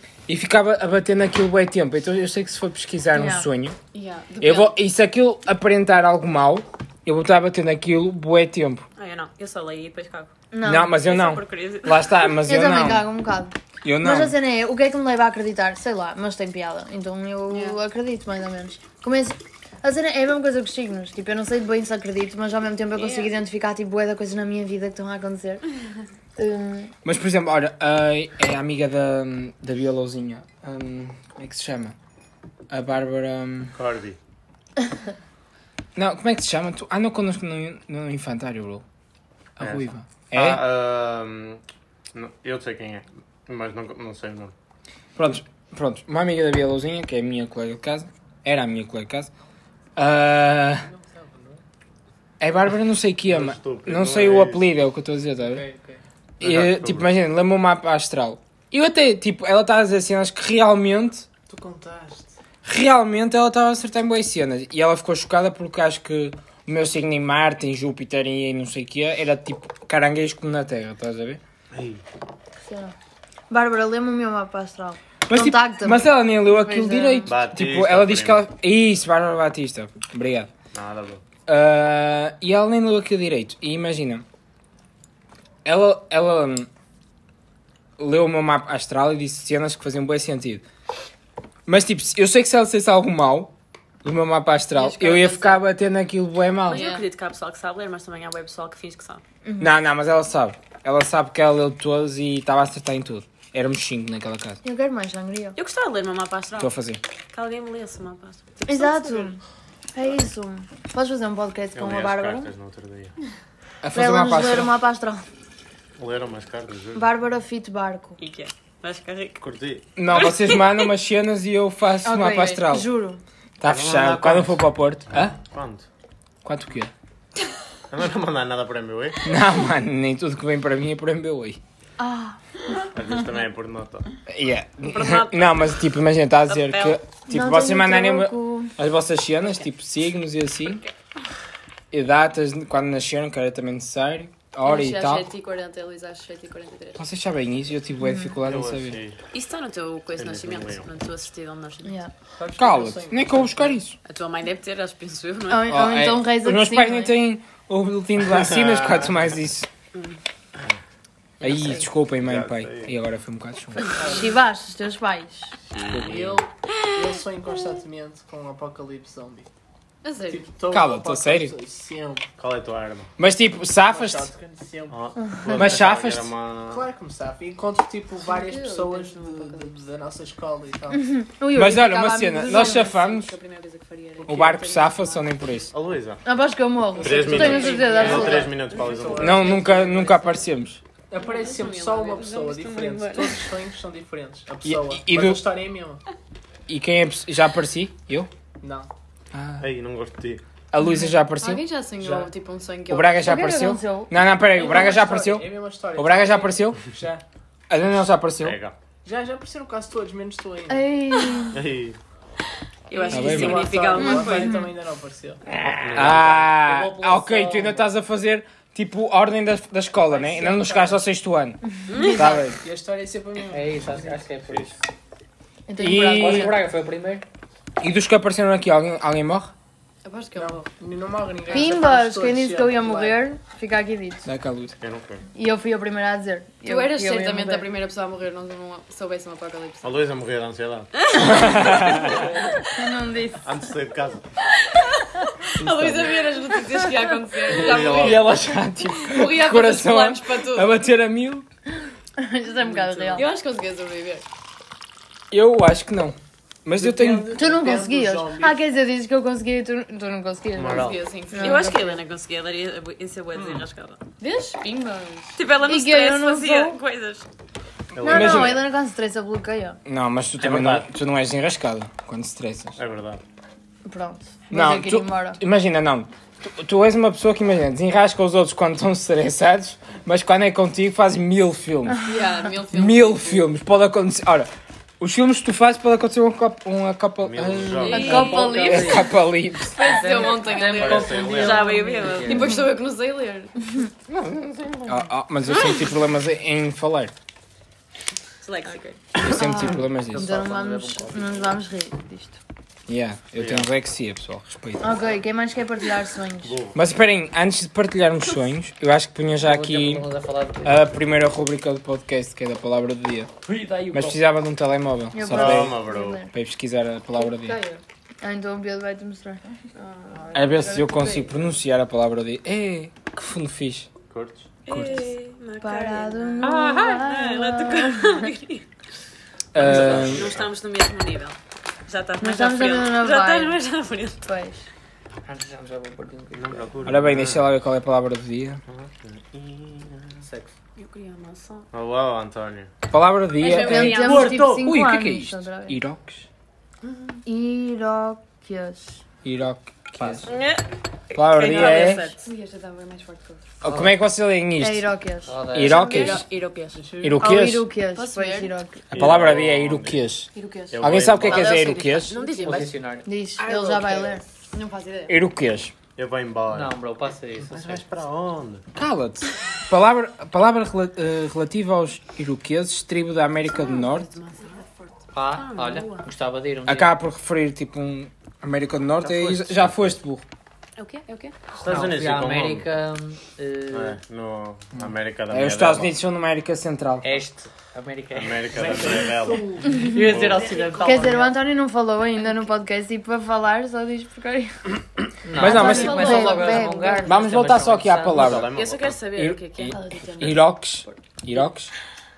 e ficava a bater naquilo bem tempo. Então eu sei que se for pesquisar um Yeah. sonho, Yeah, depende. eu Ah, vou, e se aquilo aparentar algo mau, eu vou estar a bater naquilo bué tempo. Ah, eu não. Eu só leio e depois cago. Não, Não, mas eu Foi só não. por curiosidade. Lá está, mas eu, eu também não. cago um bocado. Eu não. Mas a cena é, o que é que me leva a acreditar? Sei lá, mas tem piada. Então eu acredito, mais ou menos. Começo... A cena é a mesma coisa que os signos. Tipo, eu não sei de bem se acredito, mas ao mesmo tempo eu consigo identificar, tipo, bué da coisa na minha vida que estão a acontecer. Hum, Mas, por exemplo, olha, a, é a amiga da, da Bielouzinha. hum, como é que se chama? A Bárbara. hum, Corby. Não, como é que se chama? Tu andam connosco no, no infantário, bro. A É. Ruiva. É? Ah, ahm, não- eu sei quem é, mas não, não sei o nome. Pronto, pronto. Uma amiga da Bielouzinha, que é a minha colega de casa, era a minha colega de casa. ah, é Bárbara, não sei que ama. estúpido, Não não sei é o isso. apelido, é o que eu estou a dizer, tá a ver? Ok, ok. E, Aham, sobre. tipo, imagina, lembro o mapa astral. Eu até, tipo, ela está a dizer cenas que realmente, Tu contaste. realmente ela estava a acertar em boas cenas. E ela ficou chocada porque acho que o meu signo em Marte, em Júpiter e em não sei o que era tipo caranguejo como na Terra, estás a ver? sei lá. Bárbara, lê-me o meu mapa astral. Mas, tipo, Contacta-me. mas ela nem leu aquilo Pois é. direito. Batista, tipo, ela diz que primo. ela. Isso, Bárbara Batista. Obrigado. Nada bom. Ah, e ela nem leu aquilo direito. E imagina, ela, ela hum, leu o meu mapa astral e disse cenas que faziam bom sentido. Mas tipo, se- eu sei que se ela dissesse algo mau do meu mapa astral, Ias ficar eu ia a ficar batendo aquilo bem mal. Uhum. Mas eu acredito que há pessoal que sabe ler, mas também há web pessoal que finge que sabe. Não, não, mas ela sabe. Ela sabe que ela leu todos e estava a acertar em tudo. Éramos cinco naquela casa. Eu quero mais sangria. Eu gostava de ler uma mapa astral. Estou a fazer. Que alguém me lesse uma mapa astral. Tipo, só de Exato. saber. É isso. Podes fazer um podcast Eu com li a as Bárbara? cartas no outro dia. A Para fazer o ela mapa nos ler o astral. mapa astral. Leram umas cartas, juro. Bárbara Fit Barco. E que é? Vais ficar rico. Curti. Não, vocês mandam umas cenas e eu faço o Ok, um mapa astral. Juro. Está Vou fechado. mandar Quando eu quantos? for para o Porto. Hã? Quanto? Quanto é? o quê? Eu não vou mandar nada para mim, hein? Não, mano, nem tudo que vem para mim é para meu aí. Às vezes também é por nota. Yeah. Pronto. Não, mas tipo, imagina, está a dizer Papel. que tipo, Não vocês tenho mandarem troco. as vossas cenas, tipo signos e assim, e datas de quando nasceram, que era também necessário, a hora e Às tal. tipo- 7h40, Luís, às 7h43. Vocês sabem isso? Eu tive Uhum. tipo, dificuldade em Eu saber. achei. Isso está no teu coisa de Eu nascimento, não leio. na tua certidão de nascimento. Yeah. Sabes que eu Cala-te, sonho? nem que eu vou buscar isso. A tua mãe deve ter, acho que penso eu, não é? Ou, ou Oh, é, então reis os meus pais nem não é? Hum. têm o boletim de vacinas, quanto mais isso. Aí, desculpem, mãe e Já pai. sei. E agora foi um bocado chungo. Chivas, os teus pais. Eu, eu sonho constantemente com um apocalipse zombie. A sério. Tipo, tô Cala-te, com a sério? apocalipse Sempre. Qual é a tua arma? Mas tipo, safas-te? Shotgun sempre. Oh, Mas pensava que chafas-te? era uma- Claro que me safa. Encontro tipo várias Eu pessoas tenho um de- de- da nossa escola e tal. O Yuri Mas olha, ficava uma amigo cena, dos nós homens. chafamos, A primeira coisa que faria era. o barco safa só nem por isso. Ó, Luísa. Aposto que eu morro. Três Tu tens a minutos. certeza Deu absoluta. 3 minutos para a Luísa. morrer. Não, nunca, nunca aparecemos. Aparece sempre só uma pessoa diferente. Todos os sonhos são diferentes. A pessoa. e mas do- a história é a mesma. E quem é, a pessoa- já apareci? Eu? Não. Ei, não gosto de ti. A Luísa já apareceu? Alguém já sonhou, Já. tipo, um sonho que O Braga já O que é que apareceu? aconteceu? Não, não, peraí, o Braga já É a mesma apareceu? história, É a mesma história. O Braga já apareceu? Já. A Daniel já apareceu? Pega. Já, já apareceram quase todos, menos tu ainda. Ei, Ei. Eu acho Tá que bem, isso mano. significa alguma coisa. também ainda não apareceu. Ah, Eu vou pela ok, sala. tu ainda estás a fazer tipo a ordem da, da escola, né? Ainda não chegaste ao sexto ano. Está bem. E a história é sempre a mesma. É isso, acho, acho que é por isso. Então, eu E- tenho buraco. Olha, o Braga foi o primeiro. E dos que apareceram aqui, alguém, alguém morre? Aposto que eu vou. Não, não morre ninguém. Pimbas, Já quem disse que eu ia todos, morrer, fica aqui dito. Dá cá a luz. Eu não quero. E eu fui a primeira a dizer. Tu Eu- eras eu ia certamente morrer. a primeira pessoa a morrer, não, não soubesse um apocalipse. A Luísa morreu de ansiedade. Eu não disse. Antes de sair de casa. A Luísa vê as notícias que ia acontecer. Já E morria. ela já, tipo, Morria a fazer os coração planos para a tudo. bater a mil. Isso é um bocado real. Eu acho que conseguia sobreviver. Eu acho que não. Mas eu tenho. Tu não Depende dos conseguias? zombies. Ah, quer dizer, dizes que eu conseguia e tu, tu não conseguias. Moral. Conseguia, sim. Eu acho que a Helena conseguia dar esse Hum. boa é desenrascada. Vês? Pimbas. Tipo, ela no E que eu stress não fazia sou. coisas. Não, não, Imagina. a Helena quando se estressa bloqueia. Não, mas tu também não, verdade. tu não és enrascada quando estressas. É verdade. Pronto. Não, Não, que ir tu- embora. imagina, não. Tu, tu és uma pessoa que imagina, desenrasca os outros quando estão estressados, mas quando é contigo fazes mil filmes. Yeah, mil filmes. mil filmes. Pode acontecer. Ora, os filmes que tu fazes pode acontecer um capa. Um capa. Mil jogos. Ah, um Ih, Copa ok. livre. Apocalipse. Eu ontem né? a ler. Já veio é mesmo. E depois sou eu que não sei ler. Ah, ah, mas eu sempre tive problemas em em falar. Disléxica. Eu sempre tive problemas disso. Então não vamos, não nos vamos rir disto. Yeah, eu tenho lexia, pessoal. Respeito. Ok, quem mais quer partilhar sonhos? Mas esperem, antes de partilharmos sonhos, eu acho que punha já aqui Ah, Estamos a falar de... a primeira rubrica do podcast, que é da palavra do dia. Ui, dá aí o Mas copo. precisava de um telemóvel, Eu só vou- para, Toma, bro. para ir pesquisar a palavra do dia. Ah, então o Pedro vai te mostrar. A ver se eu consigo pronunciar a palavra do dia. É, que fundo fixe. Curtes? Ei, Macarena. Parado no Ah, ela tocou. Ah, Não estamos no mesmo nível. Já estás mais à estamos frente. na mesma Já estás vibe. mais à frente. Pois. Antes já já vou partir um Não bocadinho. procura. ora bem, deixa lá ver qual é a palavra do dia. Sexo. Eu queria uma maçã. Olá, António. A palavra do dia Mas eu- é... Então temos Morto! tipo 5 Ui, o anos. que é que é isto? outra vez. Iroques? Iróquias. Iroques. Quem A palavra do não dia é é... sete? Ui, esta estava bem mais forte que a outra. Oh, Como é que vocês leem É isto? iróquias. Ah. Roda. Iroques? Iroquês. Ou Iroquês? iroquias. Posso Pois, ver? iroquias. A palavra do dia é iroquês. Iroquês. É Alguém bem sabe o que é que é Qual é o dizer significado? iroquês? Não O dizem, mas dicionário. Diz, ele já vai ler. não faço ideia. Iroquês. Eu vou embora. Não, bro, passa isso. Mas vais para onde? Cala-te. Palavra, palavra rela- eh, relativa aos iroqueses, tribo da América do Norte, Ah, Pá, olha, gostava de ir um dia. acaba por referir tipo um América do Norte e já, foste burro. É o quê? É o quê? Estados Não, Unidos fui e à com América. eh, É, no na América da É, os Minha Estados Dela. Unidos são na América Central. eh, É, Este. América. América da Minha Dela. Eu ia dizer ocidental. Quer dizer, o António não falou ainda no podcast e para falar só diz porcaria. Mas não, mas- começa Bebe, logo a bebe. alongar. Vamos Mas voltar também só aqui à são palavra. Alemão. Eu só quero saber o que é que é. Iroques. Iroques.